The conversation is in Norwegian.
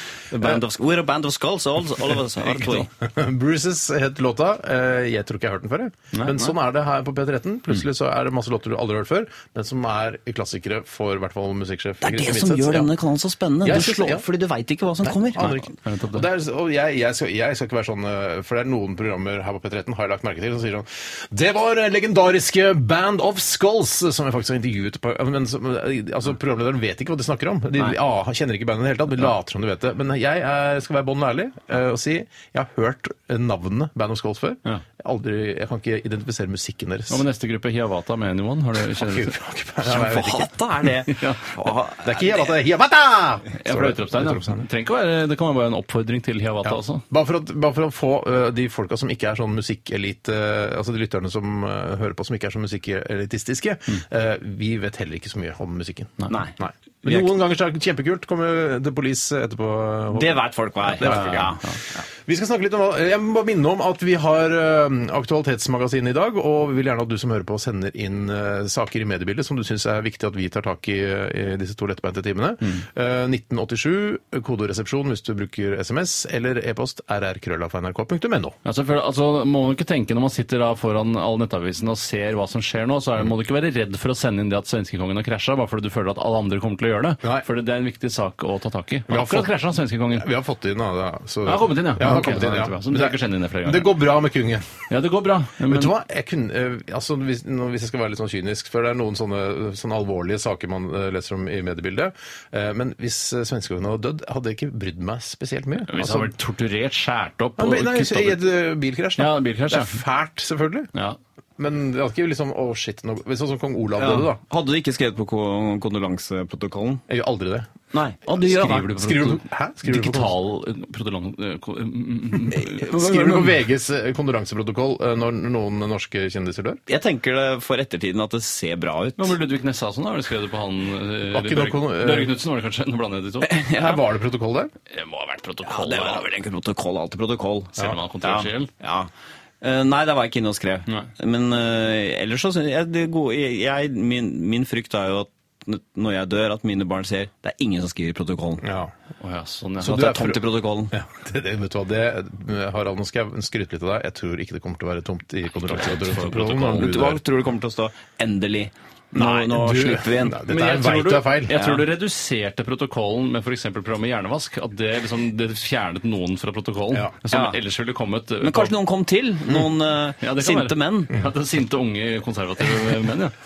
A band of, we're a band of skulls, all, all of us are twin. Bruces het låta. Eh, Jeg tror ikke jeg har hørt den før. jeg. Men sånn er det her på Mm. P13. Plutselig så er det masse låter du aldri har hørt før, men som er klassikere for i hvert fall musikksjef. Det er Christian det som Midtseth. gjør Ja. denne kanalen så spennende. Jeg Du synes- slår, ja. Fordi du veit ikke hva som Nei, kommer. aner ikke. Nei, nettopp det. Og, det er, og jeg, jeg, skal, jeg skal ikke være sånn eh, For det er noen programmer her på P13 har jeg lagt merke til som sier sånn Det var legendariske Band of Skulls, som jeg faktisk har intervjuet på, men, som- altså, Programlederen vet ikke hva de snakker om. De ah, kjenner ikke bandet i det hele tatt, men later som de vet det. Men jeg er, skal være bånd ærlig eh, og si jeg har hørt navnet Band of Skulls før. Ja. Aldri, jeg kan ikke identifisere musikken deres. Hva med neste gruppe, Hiawatha med Anyone? Har du, kjenner du til? Jeg vet ikke. Hata er det. Ja. Hva- Det er ikke Hiawatha, det er Hiawatha! Ja, for det er utropstegn, ja. Det trenger ikke å være, det kan være bare en oppfordring til Hiawatha også. Bare for, at, bare for å få ø, de folka som ikke er sånn musikkelite, ø, altså de lytterne som ø, hører på som ikke er så musikkelitistiske, ø, vi vet heller ikke så mye om musikken. Nei. Men noen ganger så er det kjempekult. Kommer The Police etterpå. Håvard. Det veit folk hva er. det vet folk, ja. Ja. Vi skal snakke litt om hva- Jeg må bare minne om at vi har eh, Aktualitetsmagasinet i dag, og vi vil gjerne at du som hører på, sender inn eh, saker i mediebildet som du syns er viktig at vi tar tak i eh, i disse to lettbeinte timene. Eh, 1987, kodoresepsjon hvis du bruker SMS, eller e-post rrkrøllafnrk.no. Ja, selvfølgelig. altså, må man ikke tenke Når man sitter da foran alle nettavisene og ser hva som skjer nå, så Mm. er, må du ikke være redd for å sende inn det at svenskekongen har krasja, bare fordi du føler at alle andre kommer til å gjøre det. Nei. For det er en viktig sak å ta tak i. har Akkurat fått- krasja svenskekongen. Vi har fått inn da, da, så- Jeg har kommet inn, ja. han har Ok, kommet inn, så er ja. det bra. Så du trenger ikke sende inn det flere ganger. Det går bra med kongen. Ja, det går bra. Men, Vet du hva? Jeg kunne, eh, altså, hvis, nå, hvis jeg skal være litt sånn kynisk, for det er noen sånne, sånne alvorlige saker man eh, leser om i mediebildet, eh, men hvis uh, svenskene hadde dødd, hadde jeg ikke brydd meg spesielt mye. Hvis han har vært torturert, skåret opp han og ble, nei, kuttet I opp- et eh, bilkrasj, da. Ja, bilkrasj, det ja. er fælt, selvfølgelig. ja. Men det hadde ikke liksom Å, shit. Nå, sånn som kong Olav Ja. døde, da. Hadde du ikke skrevet på ko- kondolanseprotokollen? Jeg gjør aldri det. Nei. Skriver du på Skriver du på- Hæ? Skriver du på- digital protolong... eh, mm, Skriver du på VGs kondolanseprotokoll eh, når noen norske kjendiser dør? Jeg tenker det for ettertiden at det ser bra ut. Hva med Ludvig Nesse og sånn? da? Har du skrevet det på han eh, Var ikke Børge- noe- eh, Børge Knutsen var det kanskje? Nå blander jeg de to. Her Var det protokoll der? Det må ha vært Ja, protokoll. det var vel egentlig protokoll. Alltid protokoll. Selv om han er kontroversiell? Ja. ja. Eh, nei, der var jeg ikke inne og skrev. Nei. Men eh, ellers så synes jeg, det gode, jeg min, min frykt er jo at n- når jeg dør, at mine barn ser det er ingen som skriver protokollen. Ja. Å ja, sånn, ja. Så du er at det er tomt i protokollen. ja det, det, vet du hva, det, Harald, nå skal jeg skryte litt av deg. Jeg tror ikke det kommer til å være tomt i kondolanseprotokollen. når du Hva dør. tror du kommer til å stå 'endelig'? Nå, nå du- slipper vi inn. Nei, det- Men der jeg tror vet du- du er feil. Jeg tror du reduserte protokollen med f.eks. programmet Hjernevask. At det, liksom, det fjernet noen fra protokollen Ja. som Ja. ellers ville kommet. Men kanskje noen kom til? Noen eh, Mm. Ja, det kan være. sinte menn? Ja, det er sinte unge konservative menn, ja.